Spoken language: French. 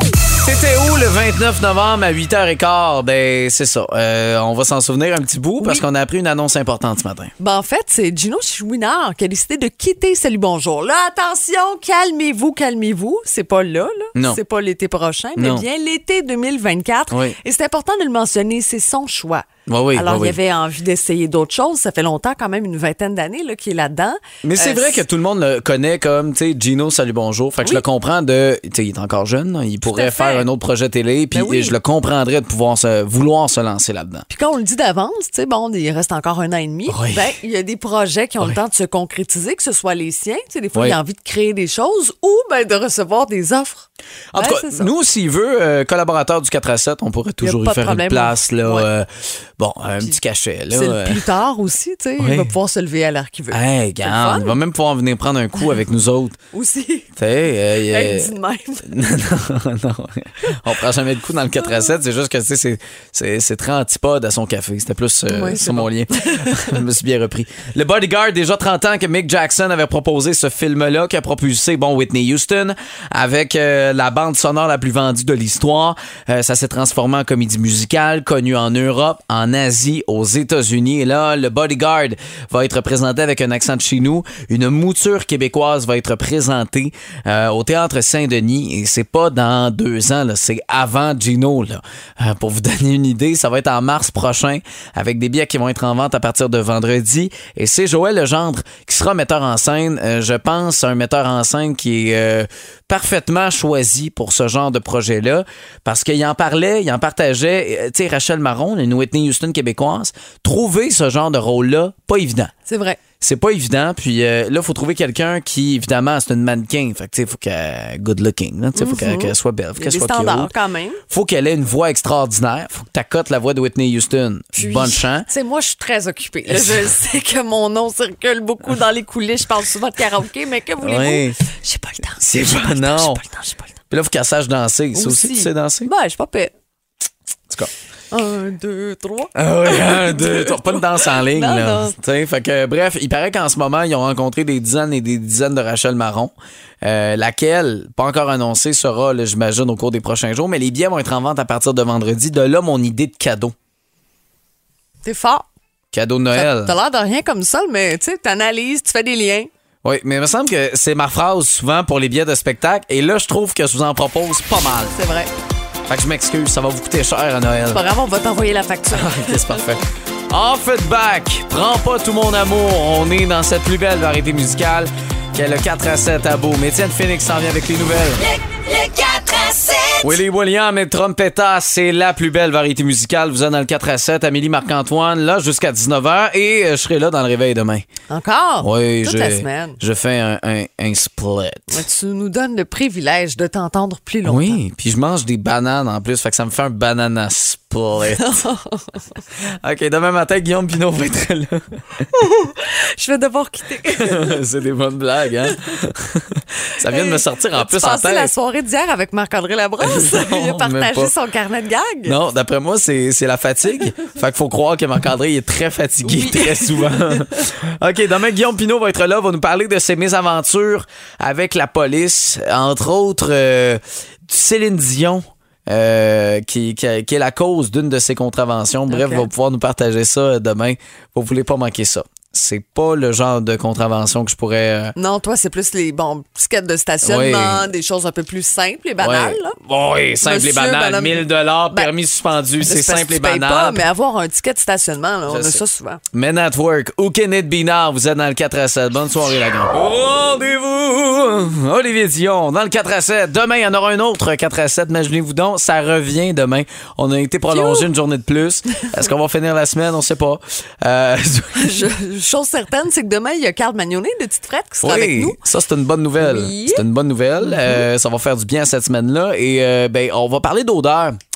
C'était où le 29 novembre à 8h15? Ben, c'est ça. Euh, on va s'en souvenir un petit bout parce qu'on a appris une annonce importante ce matin. Ben, en fait, c'est Gino Chouinard qui a décidé de quitter Salut Bonjour. Là, attention, calmez-vous, calmez-vous. C'est pas là, là. Non. C'est pas l'été prochain, mais Non. bien l'été 2024. Oui. Et c'est important de le mentionner, c'est son choix. Ouais, oui, Alors, ouais, il oui. avait envie d'essayer d'autres choses. Ça fait longtemps, quand même, une vingtaine d'années là, qu'il est là-dedans. Mais c'est Euh, vrai que tout le monde le connaît comme, tu sais, Gino, salut, bonjour. Fait que je le comprends de, tu sais, il est encore jeune, hein, il pourrait faire un autre projet télé, puis Ben oui. je le comprendrais de pouvoir se, vouloir se lancer là-dedans. Puis quand on le dit d'avance, tu sais, bon, il reste encore un an et demi, Oui. ben, il y a des projets qui ont le temps de se concrétiser, que ce soit les siens, tu sais, des fois, Oui. il a envie de créer des choses ou ben, de recevoir des offres. En Ben, tout c'est cas, ça. nous, s'il veut, euh, collaborateur du 4 à 7, on pourrait Y a toujours pas lui de faire une problème. hein. place, là. euh, bon, un petit cachet, là. C'est euh. Ah. le plus tard aussi, tu sais, oui. il va pouvoir se lever à l'heure qu'il veut. Hey, C'est le regarde, fun. il va même pouvoir venir prendre un coup avec nous autres. Aussi. Tu sais, euh, il, Hey, euh, dis de même. non, non, non. On prend jamais de coup dans le 4 à 7. C'est juste que, tu sais, c'est- c'est c'est très antipode à son café. C'était plus euh, Ouais, c'est sur mon lien. Je me suis bien repris. Le Bodyguard, déjà 30 ans que Mick Jackson avait proposé ce film-là, qui a propulsé, bon, Whitney Houston, avec euh, la bande sonore la plus vendue de l'histoire. Euh, ça s'est transformé en comédie musicale, connue en Europe, en Asie, aux États-Unis. Et là, le Bodyguard va être présenté avec un accent de chez nous. Une mouture québécoise va être présentée euh, au Théâtre Saint-Denis. Et c'est pas dans deux ans, là, c'est avant Gino. Là. Euh, pour vous donner une idée, ça va être en mars prochain avec des billets qui vont être en vente à partir de vendredi. Et c'est Joël Legendre qui sera metteur en scène. Euh, je pense un metteur en scène qui est euh, parfaitement choisi pour ce genre de projet-là parce qu'il en parlait, il en partageait. Euh, Tu sais, Rachel Marron, une Whitney Houston québécoise, trouver ce genre de rôle-là, pas évident. C'est vrai. C'est pas évident. Puis euh, là, faut trouver quelqu'un qui, évidemment, c'est une mannequin. Fait que, tu sais, faut qu'elle good looking. là. Tu sais, faut qu'elle qu'elle soit belle. Faut Mm-hmm. Il y a des qu'elle soit standards cute. quand même. Faut qu'elle ait une voix extraordinaire. Faut que t'accotes la voix de Whitney Houston. Bonne chance. Tu sais, moi, je suis très occupée. Là, je sais que mon nom circule beaucoup dans les coulisses. Je parle souvent de karaoké, mais que voulez-vous? Oui. J'ai pas le temps. C'est J'ai pas le temps, non. J'ai pas le temps, j'ai pas le temps. Puis là, faut qu'elle sache danser. Ça aussi, tu sais danser? Ben, je suis pas pète. En tout cas. Un, deux, trois. Ah oui, un, deux, trois. Pas de danse en ligne, Non, là. non. Tu sais, fait que, bref, il paraît qu'en ce moment, ils ont rencontré des dizaines et des dizaines de Rachel Marron, euh, laquelle, pas encore annoncée, sera, là, j'imagine, au cours des prochains jours, mais les billets vont être en vente à partir de vendredi. De là, mon idée de cadeau. T'es fort. Cadeau de T'as Noël. t'as l'air de rien comme ça, mais tu sais, t'analyses, tu fais des liens. Oui, mais il me semble que c'est ma phrase souvent pour les billets de spectacle, et là, je trouve que je vous en propose pas mal. C'est vrai. Fait que je m'excuse, ça va vous coûter cher à Noël. C'est pas grave, on va t'envoyer la facture. Ok, c'est Ah, parfait. En feedback, prends pas tout mon amour. On est dans cette plus belle variété musicale qu'est le 4 à 7 à beau. Mais Étienne Phoenix s'en vient avec les nouvelles. Le 4 à 7. Willy William et Trompetta, c'est la plus belle variété musicale. Vous êtes dans le 4 à 7. Amélie Marc-Antoine, là, jusqu'à 19h. Et euh, je serai là dans le réveil demain. Encore? oui, Oh, Toute je, la semaine. je fais un, un- un split. Mais tu nous donnes le privilège de t'entendre plus longtemps. Oui, puis je mange des bananes en plus, fait que ça me fait un banana split. OK, demain matin, Guillaume Pinot va être là. Je vais devoir quitter. c'est des bonnes blagues, hein? ça vient de me sortir en As-tu plus en passé la tête. soirée d'hier avec Marc-André Labrosse. Non, Il a même partagé pas. son carnet de gags. Non, d'après moi, c'est c'est la fatigue. fait qu'il faut croire que Marc-André il est très fatigué Oui. très souvent. OK, demain, Guillaume Pinot va être là, va nous parler de ses mésaventures avec la police. Entre autres, euh, Céline Dion. euh, qui, qui- qui est la cause d'une de ses contraventions. Bref, OK. va pouvoir nous partager ça euh, demain. Vous voulez pas manquer ça. C'est pas le genre de contravention que je pourrais euh, Non, toi, c'est plus les bon, sketchs de stationnement, Oui. des choses un peu plus simples et banales. Ouais. là. Oui, simple Monsieur, et banal. madame- 1000 dollars, Ben, permis suspendu, c'est parce que simple tu et payes Pas, banal. mais avoir un ticket de stationnement, là, on Je a sais. ça souvent. Men at work, who can it be now? Vous êtes dans le 4 à 7. Bonne soirée, la grande. Rendez-vous! Olivier Dion, dans le 4 à 7. Demain, il y en aura un autre 4 à 7. Imaginez-vous donc, ça revient demain. On a été prolongé une journée de plus. Est-ce qu'on va finir la semaine? On sait pas. Euh, Je- chose certaine, c'est que demain, il y a Carl Magnonet de Petite Frette qui sera avec nous. Ça, c'est une bonne nouvelle. Oui. Mm-hmm. C'est une bonne nouvelle. Euh, ça va faire du bien cette semaine-là. Et euh, ben, on va parler d'odeurs.